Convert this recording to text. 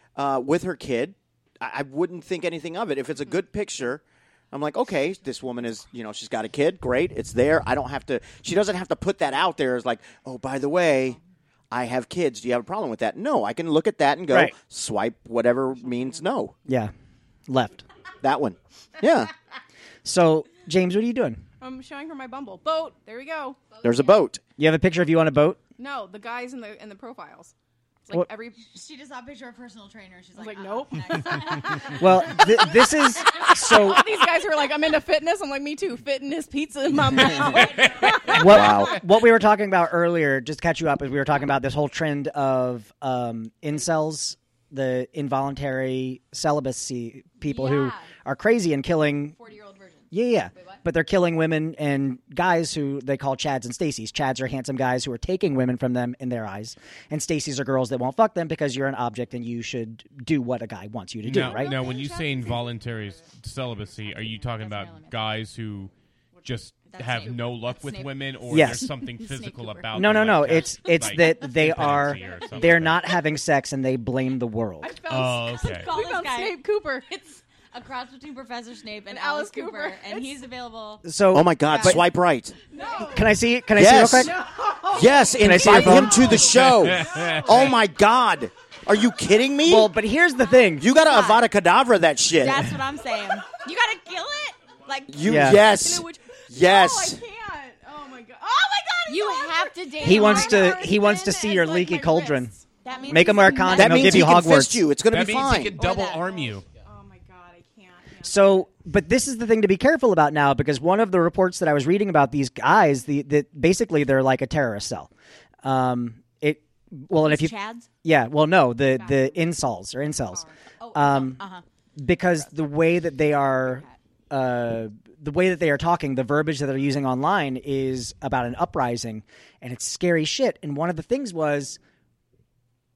uh, with her kid, I, I wouldn't think anything of it. If it's a good picture. I'm like, okay, this woman is, you know, she's got a kid. Great, it's there. I don't have to. She doesn't have to put that out there as like, oh, by the way, I have kids. Do you have a problem with that? No, I can look at that and go Right. swipe whatever means no. yeah, left. That one. Yeah. So James, what are you doing? I'm showing her my Bumble boat. There we go. There's a boat. You have a picture of you on a boat. No, the guys in the in the profiles. It's like What- every. she just saw a picture of personal trainer. She's I was like, "Ah." nope. Well, th- this is so. All these guys who are like, I'm into fitness. I'm like, me too. Fitness, pizza in my mouth. What, what we were talking about earlier, just to catch you up, is we were talking about this whole trend of um, incels, the involuntary celibacy people who Yeah. are crazy and killing forty year old version. Yeah, yeah. but they're killing women and guys who they call Chads and Stacies. Chads are handsome guys who are taking women from them in their eyes, and Stacies are girls that won't fuck them because you're an object and you should do what a guy wants you to do, Now, right? now, when you say involuntary celibacy, are you talking about guys who just have Snape. no luck That's with Snape. women, or Yes. there's something physical Cooper. about? No, no, them, no. like, It's like, it's that they are dependency or something? they're not having sex and they blame the world. I Oh, found, okay. we found Snape Cooper. It's a cross between Professor Snape and, Alice Cooper. and he's available. So, Oh my God! Swipe right. No. Can I see? Can I Yes. see real quick? Yes. see your Invite phone? him to the show. oh my God! Are you kidding me? Well, but here's the thing. you got to Avada Kedavra that shit. That's what I'm saying. You gotta kill it. Like you Yeah. yes, No, which- yes. No, I can't. Oh my god. Oh my god. you it's have to date. He him wants right to- now. he wants to It's see your like leaky my cauldron. wrist. That means Make him he's wear a a condom. that He'll nut. means give he you can Hogwarts. fist you. It's going to That be means fine. he can double that. arm you. Oh my god, I can't. handle So, but this is the thing to be careful about now because one of the reports that I was reading about these guys, the that basically they're like a terrorist cell. Um, it well, and if you Chads. yeah, well, no, the the insoles or incels, um, Uh huh. because the way that they are. Uh, the way that they are talking, the verbiage that they're using online is about an uprising, and it's scary shit. And one of the things was